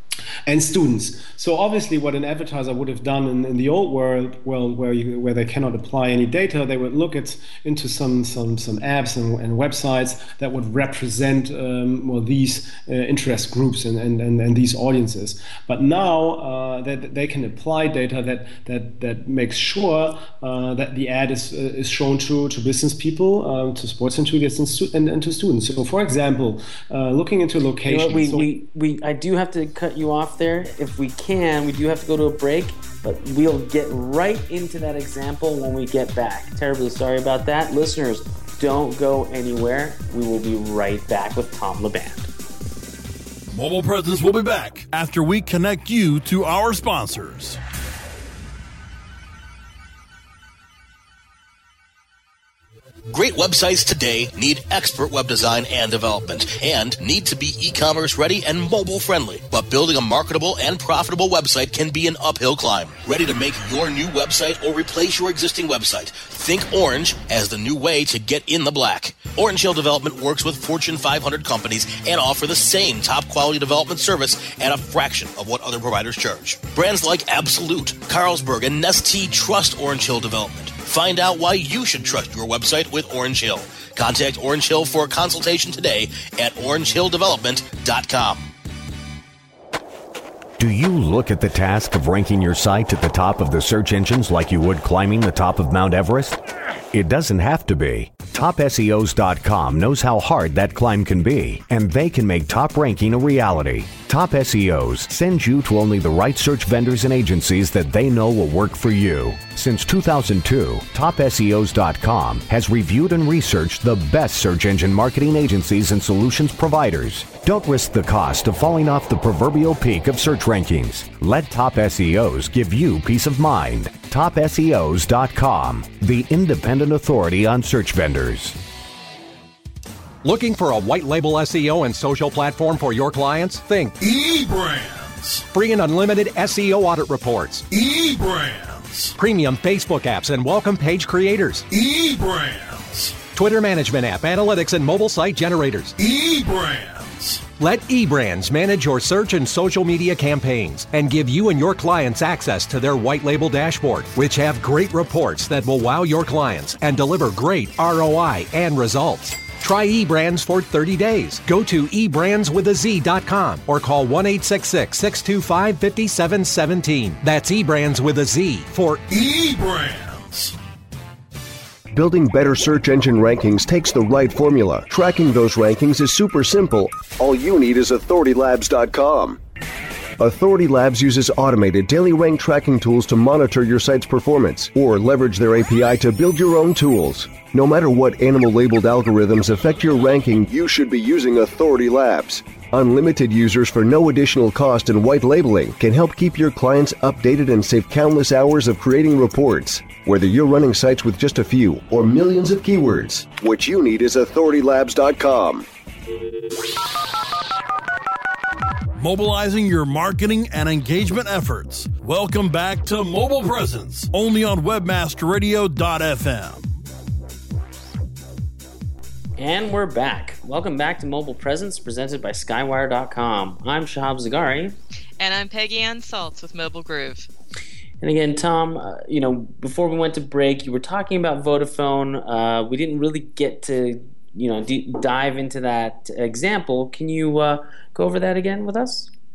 and students. So obviously, what an advertiser would have done in, in the old world, well, where you, where they cannot apply any data, they would look at into some some some apps and, and websites that would represent um, well these uh, interest groups and, and, and, and, these audiences. But now uh, that they can apply data that that that makes sure uh, that the ad is uh, is shown to to business people, um, to sports enthusiasts, and, stu- and, and, to students. So, for example, uh, looking into location. You know we, so we we I do have to cut you off there. If we can, we do have to go to a break, but we'll get right into that example when we get back. Terribly sorry about that. Listeners, don't go anywhere. We will be right back with Tom Laband. Mobile Presence will be back after we connect you to our sponsors. Great websites today need expert web design and development and need to be e-commerce ready and mobile friendly. But building a marketable and profitable website can be an uphill climb. Ready to make your new website or replace your existing website? Think Orange as the new way to get in the black. Orange Hill Development works with Fortune 500 companies and offer the same top quality development service at a fraction of what other providers charge. Brands like Absolut, Carlsberg, and Nestea trust Orange Hill Development. Find out why you should trust your website with Orange Hill. Contact Orange Hill for a consultation today at orangehilldevelopment.com. Do you look at the task of ranking your site at the top of the search engines like you would climbing the top of Mount Everest? It doesn't have to be. TopSEOs.com knows how hard that climb can be, and they can make top ranking a reality. Top SEOs sends you to only the right search vendors and agencies that they know will work for you. Since 2002, TopSEOs.com has reviewed and researched the best search engine marketing agencies and solutions providers. Don't risk the cost of falling off the proverbial peak of search rankings. Let Top SEOs give you peace of mind. TopSEOs.com, the independent authority on search vendors. Looking for a white label SEO and social platform for your clients? Think eBrands. Free and unlimited SEO audit reports. eBrands. Premium Facebook apps and welcome page creators. eBrands. Twitter management app, analytics, and mobile site generators. eBrands. Let eBrands manage your search and social media campaigns and give you and your clients access to their white label dashboard, which have great reports that will wow your clients and deliver great ROI and results. Try eBrands for 30 days. Go to eBrandsWithAZ.com or call 1 625 5717. That's eBrands with a Z for eBrands. Building better search engine rankings takes the right formula. Tracking those rankings is super simple. All you need is authoritylabs.com. Authority Labs uses automated daily rank tracking tools to monitor your site's performance or leverage their API to build your own tools. No matter what animal labeled algorithms affect your ranking, you should be using Authority Labs. Unlimited users for no additional cost and white labeling can help keep your clients updated and save countless hours of creating reports. Whether you're running sites with just a few or millions of keywords, what you need is authoritylabs.com. Mobilizing your marketing and engagement efforts. Welcome back to Mobile Presence, only on webmasterradio.fm. And we're back. Welcome back to Mobile Presence, presented by Skywire.com. I'm Shahab Zargari. And I'm Peggy Ann Salz with Mobile Groove. And again, Tom, uh, you know, before we went to break, you were talking about Vodafone. Uh, we didn't really get to, you know, d- dive into that example. Can you uh, go over that again with us?